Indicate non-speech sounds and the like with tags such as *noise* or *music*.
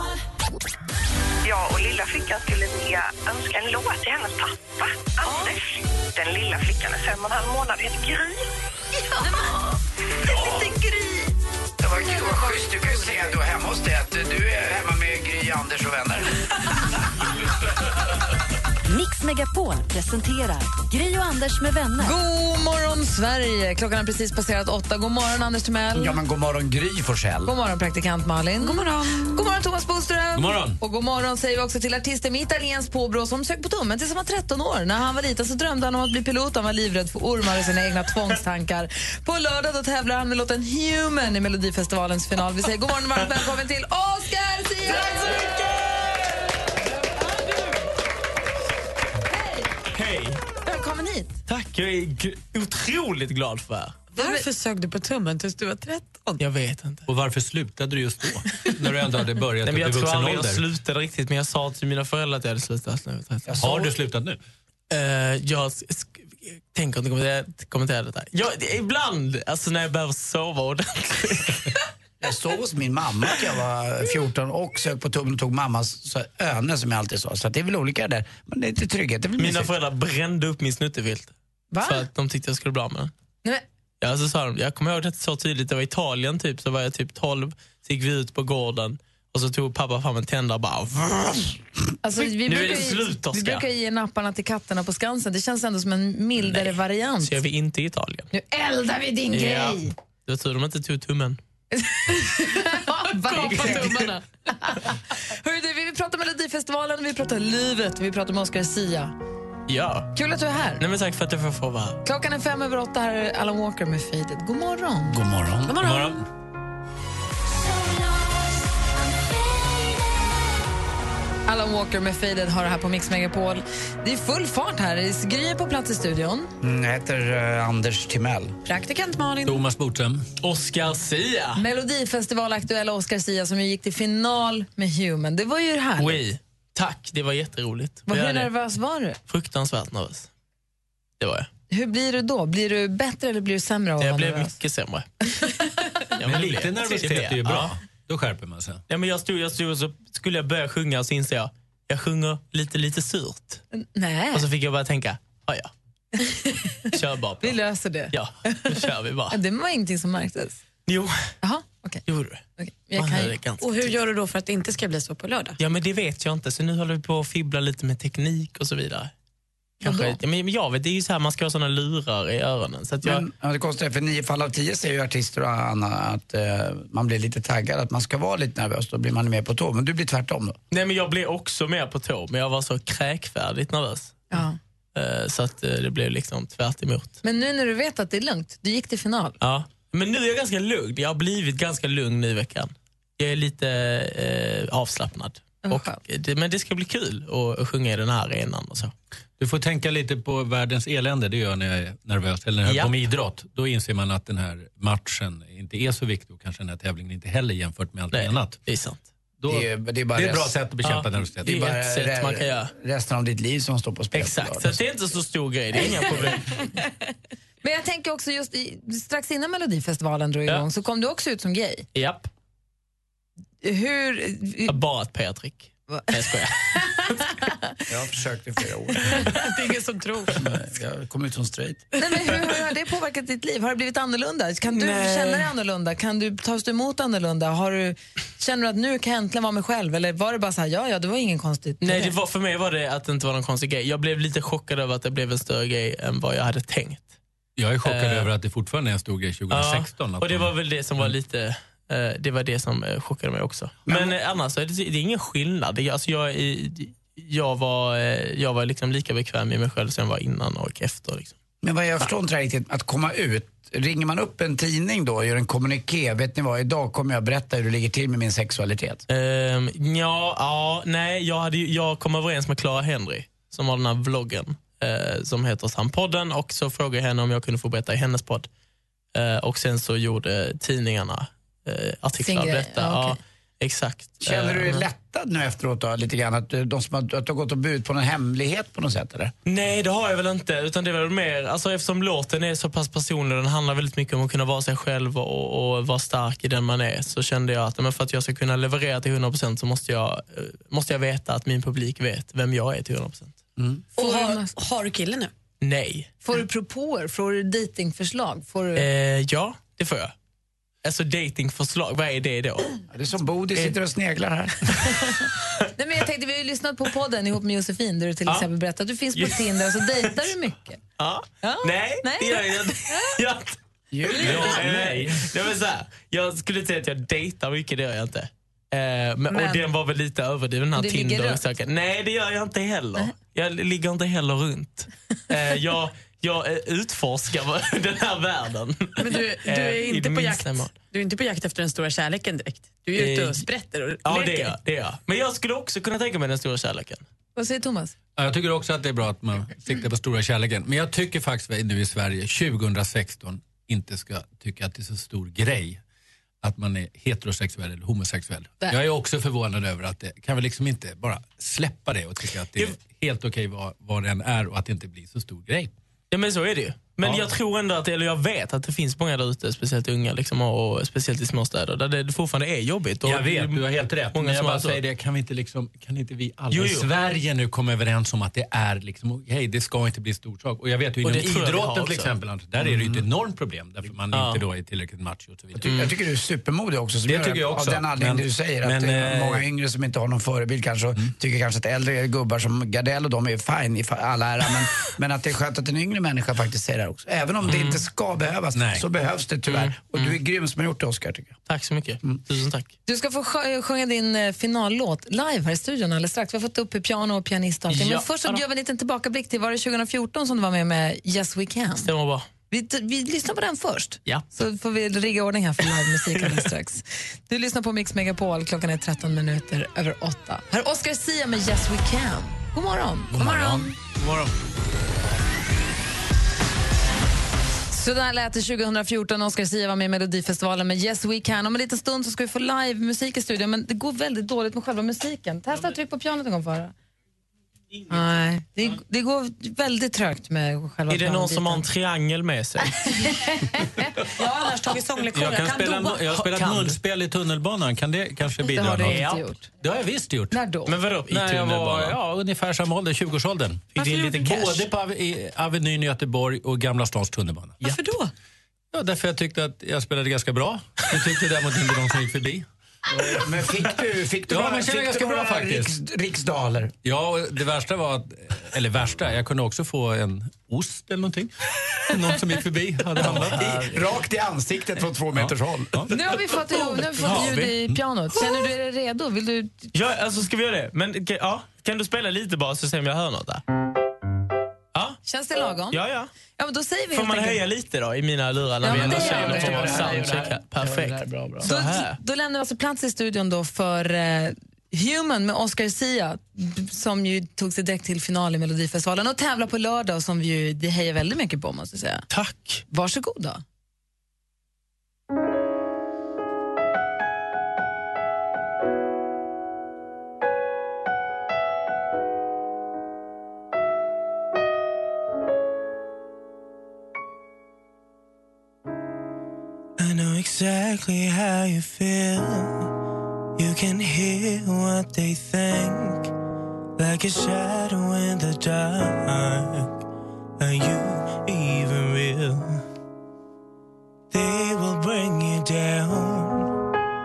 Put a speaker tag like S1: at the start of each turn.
S1: Jag och lilla flickan skulle vilja önska en låt till hennes pappa, Anders. Den lilla flickan är fem och en halv månad, heter Gry.
S2: Det var kul, vad schysst. Du kan ju säga då hemma hos dig att du är hemma med Gry, Anders och vänner.
S3: Mix Megapol presenterar Gry och Anders med vänner.
S4: God morgon, Sverige! Klockan har precis passerat åtta. God morgon, Anders Timell.
S2: Ja, men god morgon Gry Forssell.
S4: God morgon, praktikant Malin. God morgon, God morgon Thomas Boström.
S5: God morgon.
S4: Och god morgon säger vi också till artisten med italienskt påbrå som sög på tummen tills han var 13 år. När han var liten så drömde han om att bli pilot. Han var livrädd för ormar och sina egna tvångstankar. På lördag då tävlar han med låten Human i Melodifestivalens final. Vi säger god morgon och varmt välkommen till Oscar Zia!
S5: Hej!
S4: Välkommen hit!
S5: Tack, jag är gl- otroligt glad för er.
S6: Varför sög du på tummen tills du var 13?
S5: Jag vet inte.
S7: Och varför slutade du just då? När du ändå hade
S5: *laughs* Nej,
S7: börjat upp
S5: men
S7: i
S5: jag tror
S7: vuxen
S5: aldrig jag
S7: ålder.
S5: slutade riktigt, men jag sa till mina föräldrar att jag hade slutat. Nu,
S7: Har du slutat nu?
S5: Eh, jag sk- sk- tänker inte kommentera, kommentera detta. Jag, ibland, alltså när jag behöver sova ordentligt.
S2: Jag sov hos min mamma när jag var 14 och sög på tummen och tog mammas så- öne som jag alltid sa. Så att det är väl olika där. Men det är lite trygghet. Det är väl
S5: Mina
S2: mysigt.
S5: föräldrar brände upp min snuttefilt.
S4: Va?
S5: För att de tyckte jag skulle bli av med den.
S4: Nej, men-
S5: Ja, så sa de, jag kommer ihåg det så tydligt, det var Italien typ, så var jag typ 12, så gick vi ut på gården och så tog pappa fram en tändare och bara...
S4: Alltså, vi
S5: Nu är det
S4: brukar ju-
S5: slut, Oscar.
S4: Vi brukar ju ge napparna till katterna på Skansen. Det känns ändå som en mildare variant.
S5: Så gör vi inte i Italien.
S4: Nu eldar vi din
S5: Ja.
S4: grej!
S5: Det var tur de inte tog tummen.
S4: Kapa tummarna. *laughs* Hörru, du, vi vill prata Melodifestivalen, vi pratar livet, vi pratar med Oscar Sia.
S5: Ja.
S4: Kul att du är här.
S5: Nej men tack för att jag får få vara här.
S4: Klockan är fem över åtta, här är Alan Walker med Faded. God morgon.
S2: God morgon.
S7: God morgon.
S4: Alan Walker med Faded har det här på Mix Megapol. Det är full fart här. Gry är på plats i studion.
S2: Mm, Jag heter eh, Anders Timell.
S6: Praktikant Malin.
S7: Thomas Bodström.
S5: Oscar Sia.
S4: Melodifestivalaktuella Oscar Sia som ju gick till final med Human. Det var ju härligt.
S5: Oui. Tack, det var jätteroligt.
S4: Vad-
S5: Jag
S4: Hur
S5: är
S4: nervös var du?
S5: Fruktansvärt nervös. Det var jag.
S4: Hur blir du då? Blir du bättre eller blir du sämre av att
S5: Jag
S4: vara
S5: blev
S4: nervös?
S5: mycket
S7: *laughs*
S5: sämre. Ja,
S7: Men
S5: det blev
S7: lite
S5: jag.
S7: nervositet är ju
S5: Ja.
S7: bra. Då skärper man sig.
S5: Ja, men jag stod, jag stod och så skulle jag börja sjunga och så insåg jag, jag sjunger lite, lite surt.
S4: Nej,
S5: Och så fick jag bara tänka, "Ah, ja
S4: *laughs*
S5: ja. Kör bara på.
S4: vi löser det.
S5: Ja, nu kör vi
S4: *laughs*
S5: bara.
S4: Det var ingenting som märktes.
S5: Jo,
S4: Jaha, okej.
S5: gjorde du.
S4: okej. Jag
S5: Man
S4: kan
S5: hör det
S4: ju...
S5: ganska typ.
S6: Och hur gör du då för att det inte ska bli så på lördag?
S5: Ja, men det vet jag inte. Så nu håller vi på att fibbla lite med teknik och så vidare. Kanske,
S4: Vadå?
S5: ja, men jag vet, det är ju så här, man ska ha såna lurar i öronen. Så att jag,
S2: Men, ja, det konstiga är, för nio fall av tio säger ju artister och Anna att eh, man blir lite taggad, att man ska vara lite nervös, då blir man mer på tå. Men du blir tvärtom då?
S5: nej, men jag blev också med på tå, men jag var så kräkfärdigt nervös.
S4: Ja.
S5: Eh, Så att eh, det blev liksom tvärt emot.
S4: Men nu när du vet att det är lugnt, du gick till final.
S5: Ja. Men nu är jag ganska lugn. Jag har blivit ganska lugn nu i veckan. Jag är lite eh, avslappnad.
S4: Vad
S5: Och,
S4: skönt.
S5: det, men det ska bli kul att- att sjunga i den här arenan och så.
S7: Du får tänka lite på världens elände, det gör jag när jag är nervös. Eller när jag
S5: Ja.
S7: är på med idrott. Då inser man att den här matchen inte är så viktig och kanske den här tävlingen inte heller jämfört med allt
S5: Nej,
S7: annat.
S5: det är sant.
S7: Då,
S2: Det är- det är bara
S7: det är ett bra
S2: rest-
S7: sätt att bekämpa
S5: Ja.
S7: nervositet.
S5: Det är
S7: Det är bara-
S5: ett sätt
S2: re-
S5: man kan göra.
S2: Resten av ditt liv som står på spel.
S5: Exakt, så att det är inte så stor grej. Det är inga
S4: *laughs*
S5: problem.
S4: Men jag tänker också just i, strax innan Melodifestivalen drog igång så kom du också ut som gay.
S5: Japp.
S4: Hur...
S5: Bara ett Patrik. Nej, jag skojar.
S2: Jag har försökt i flera år.
S6: Det är ingen *laughs* som tror.
S2: Jag kom ut som straight.
S4: Nej, men hur har det påverkat ditt liv? Har det blivit annorlunda? Kan du
S5: Nej.
S4: känna dig annorlunda? Kan du tas du emot annorlunda? Har du, känner du att nu kan jag äntligen vara mig själv? Eller var det bara så här, ja, ja, det var ingen konstigt?
S5: Nej, det var, för mig var det att det inte var någon konstig grej. Jag blev lite chockad över att det blev en större grej än vad jag hade tänkt.
S7: Jag är chockad
S5: Eh.
S7: över att det fortfarande är en stor grej 2016.
S5: Ja, alltså.
S7: att
S5: och det
S7: de-
S5: var väl det som var lite... eh, Det var det som eh, chockade mig också. Men eh, annars så är det, det är ingen skillnad. Det- Alltså jag, är- jag var, eh, jag var liksom lika bekväm i mig själv som jag var innan och efter. Liksom.
S2: Men vad jag förstår inte riktigt, att komma ut, ringer man upp en tidning då och gör en kommuniké, vet ni vad, idag kommer jag berätta hur det ligger till med min sexualitet.
S5: Um, ja, ja, nej, jag, hade, ju- jag kom överens med Clara Henry som har den här vloggen eh, som heter Sampodden och så frågade jag henne om jag kunde få berätta i hennes podd. Eh, och sen så gjorde tidningarna eh, artiklar
S4: Sin
S5: om
S4: grej,
S5: detta.
S4: ja, okej.
S5: Ja, Exakt.
S2: Känner du dig
S5: Eh,
S2: lättad nu efteråt då, lite grann? Att, eh, de som har, att du har gått och burit på någon hemlighet på något sätt eller?
S5: Nej, det har jag väl inte. Utan det är väl mer, alltså eftersom låten är så pass personlig och den handlar väldigt mycket om att kunna vara sig själv och, och vara stark i den man är, så kände jag att men för att jag ska kunna leverera till 100% så måste jag, eh, måste jag veta att min publik vet vem jag är till 100%.
S6: Och har, har du kille nu?
S5: Nej.
S4: Får du propåer? Får du dejtingförslag? Får du...
S5: Eh, ja, det får jag. Alltså datingförslag, vad är det då?
S2: Ja, Det är som Bodil sitter och sneglar här.
S4: Nej, men jag tänkte, vi har ju lyssnat på podden ihop med Josefin där du till
S5: Ja.
S4: exempel berättade att du finns på
S5: Just.
S4: Tinder och så dejtar du mycket.
S5: Ja.
S4: Ja.
S5: Nej,
S4: Nej.
S5: det gör jag inte. *laughs* Jag- Ja, nej. Nej, men så här, jag skulle inte säga att jag dejtar mycket, det gör jag inte. Eh, men,
S4: Men-
S5: Och den var väl lite överdriven, den här
S4: Du ligger
S5: Tinder.
S4: runt.
S5: och söker. Nej, det gör jag inte heller. Jag ligger inte heller
S6: *laughs*
S5: runt. Eh, jag, jag eh, utforskar *laughs* vad- den här världen.
S6: Men du, du,
S5: Eh, i
S6: är inte
S5: det
S6: på jakt,
S5: minsta mån.
S6: du är inte på jakt efter den stora kärleken direkt. Du är ute
S5: Eh,
S6: och sprätter och
S5: Ja, det
S6: leker.
S5: är, jag, det är jag. Men jag skulle också kunna tänka mig den stora kärleken.
S4: Vad säger Thomas?
S7: Ja, Jag tycker också att det är bra att man siktar på stora kärleken. Men jag tycker faktiskt att vi nu i Sverige 2016 inte ska tycka att det är så stor grej att man är heterosexuell eller homosexuell. Jag är också förvånad över att det kan vi liksom inte bara släppa det och tycka att det är helt okej vad, vad den är och att det inte blir så stor grej.
S5: Ja men så är det ju. Men jag tror ändå att, eller jag vet att det finns många där ute, speciellt unga liksom, och och speciellt i småstäder, där det fortfarande är jobbigt. Och
S7: Jag vet, du har helt rätt.
S5: Många
S7: Men jag
S5: som
S7: bara
S5: har så.
S7: säger det, kan, vi inte liksom, kan inte vi alla
S5: Jo,
S7: i
S5: jo.
S7: Sverige nu komma överens om att det är liksom, hej, det ska inte bli stor sak. Och jag vet ju
S5: Och
S7: inom
S5: det tror jag vi har
S7: idrotten till
S5: också.
S7: exempel, Anders, där är det ju ett enormt problem därför man
S5: Ja.
S7: inte då är tillräckligt macho och så vidare.
S2: Ty- Jag tycker du är supermodig också. som
S7: Mm. Det
S2: gör
S7: tycker jag också.
S2: Av den anledningen
S7: Men-
S2: du säger att
S7: men,
S2: det är
S7: eh, Mm.
S2: många yngre som inte har någon förebild kanske och tycker kanske att äldre gubbar som Gardell och de är fine i fa- alla ära.
S7: *laughs*
S2: Men, men att det är skönt att en yngre människa faktiskt säger det här också. Även om det inte ska behövas
S7: Mm. Nej. Mm.
S2: så behövs det tyvärr. Och du är grym som har gjort det Oscar tycker jag.
S5: Tack så mycket. Tusen tack.
S4: Du ska få sj- sjunga din eh, finallåt live här i studion alldeles strax. Vi har fått upp piano och pianist och allting. Men
S5: Ja.
S4: först så gör vi en liten tillbakablick till var det 2014 som du var med med Yes We Can.
S5: Det var bra.
S4: Vi, vi lyssnar på den först.
S5: Ja.
S4: Så får vi rigga ordning här för livemusik alldeles strax. Du lyssnar på Mix Megapol, klockan är 13 minuter över 8. Här är Oscar Sia med Yes We Can. God morgon. God morgon. Så där lät det 2014 när Oscar Sia var med i Melodifestivalen med Yes We Can. Om en liten stund så ska vi få livemusik i studion, men det går väldigt dåligt med själva musiken. Testa att trycka på pianot en gång för Nej, det, det går väldigt trögt med själva
S5: Är det någon som har en
S4: *laughs* pianobiten.
S5: triangel med sig?
S6: Jag har annars tagit sånglektioner.
S7: Jag, kan spela,
S6: doa.
S7: jag har spelat
S5: Kan du?
S7: munspel i tunnelbanan. Kan det kanske
S4: Det
S7: bidra?
S4: har du
S7: något?
S4: inte gjort.
S7: Det har jag visst gjort.
S4: När då?
S5: Men vadå, i
S7: När jag var
S5: tunnelbanan?
S7: ja, ungefär samma ålder, 20-årsåldern.
S5: Fick du in lite cash?
S7: Både på Ave- i Avenyn i Göteborg och Gamla stans tunnelbana.
S6: Varför då?
S7: Ja, därför jag tyckte att jag spelade ganska bra. Jag tyckte däremot inte de som gick förbi.
S2: Men fick du, fick du
S7: Ja,
S2: några-
S7: men jag känner
S2: fick
S7: ganska
S2: du
S7: bra
S2: några
S7: faktiskt.
S2: Riks, riksdaler?
S7: Ja, och det värsta var att, eller värsta, jag kunde också få en ost eller någonting. Någon som gick förbi hade handlat.
S2: Rakt i ansiktet från två meters håll.
S4: Nu har vi fått, nu har vi
S5: Ja,
S4: fått ljud
S5: vi-
S4: i pianot. Känner du dig redo? Vill du...
S5: Ja, alltså ska vi göra det? Men, kan- ja, kan du spela lite bara så ser om jag hör något där? Ja,
S4: Känns det lagom?
S5: ja. ja.
S4: Ja, men då säger vi
S5: Får
S4: helt
S5: man
S4: enkelt-
S5: höja lite då i mina lurar när
S4: Ja,
S5: vi
S4: men
S5: ändå
S4: det gör
S5: känner
S4: vi.
S5: på vår
S4: Det
S2: gör vi.
S5: soundcheck? här?
S2: Det där
S5: Perfekt.
S2: är bra, bra.
S5: Så
S4: Då,
S5: här.
S4: då lämnar vi alltså plats i studion då för eh, Human med Oscar Sia b- som ju tog sig direkt till final i Melodifestivalen och tävlar på lördag som vi ju det hejar väldigt mycket på måste jag säga.
S5: Tack.
S4: Varsågod då.
S5: I know exactly how you feel. You can hear what they think. Like a shadow in the dark. Are you even real? They will bring you down.